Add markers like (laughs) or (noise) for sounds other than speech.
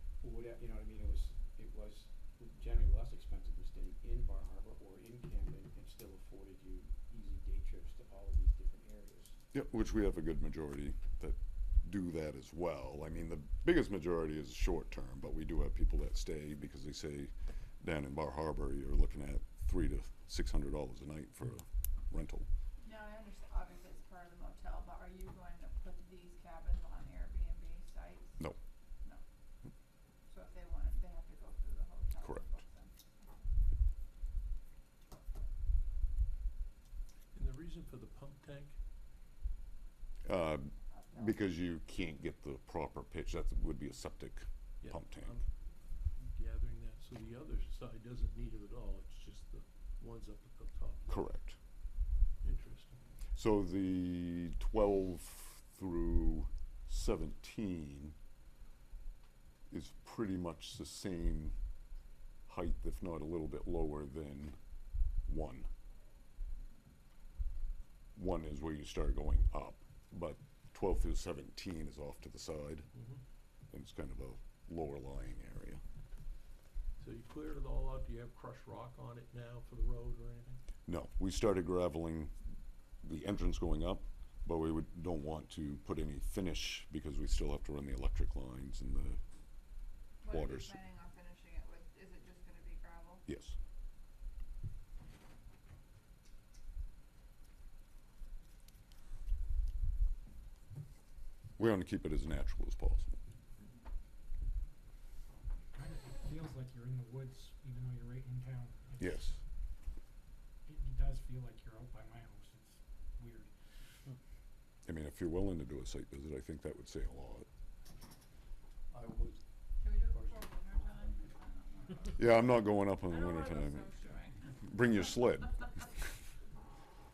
Or whatever, you know what I mean? It was, it was generally less expensive than staying in Bar Harbor or in Camden and still afforded you easy day trips to all of these different areas. yeah, which we have a good majority that do that as well. I mean, the biggest majority is short term, but we do have people that stay because they say down in Bar Harbor, you're looking at three to six hundred dollars a night for a rental. Now, I understand, obviously it's part of the motel, but are you going to put these cabins on Airbnb sites? No. No. So if they want it, they have to go through the hotel. to Correct. book them. And the reason for the pump tank, Uh, Up there. because you can't get the proper pitch, that would be a septic yeah. pump tank. I'm Gathering that, so the other side doesn't need it at all, it's just the ones up at the top. Correct. Interesting. So the twelve through seventeen is pretty much the same height, if not a little bit lower than one. One is where you start going up, but twelve through seventeen is off to the side, and it's kind of a lower lying area. So you cleared it all out, do you have crushed rock on it now for the road or anything? No, we started graveling the entrance going up, but we would, don't want to put any finish because we still have to run the electric lines and the, What are you waters. planning on finishing it with? Is it just gonna be gravel? yes. We want to keep it as natural as possible. Kind of, it feels like you're in the woods, even though you're right in town. It's- Yes, It, it does feel like you're out by my house, it's weird. I mean, if you're willing to do a site visit, I think that would say a lot. I would Should we do it Or is before winter time? Yeah, I'm not going up I in the don't wanna- winter I don't time. wanna go snowshoeing. Bring your sled. (laughs)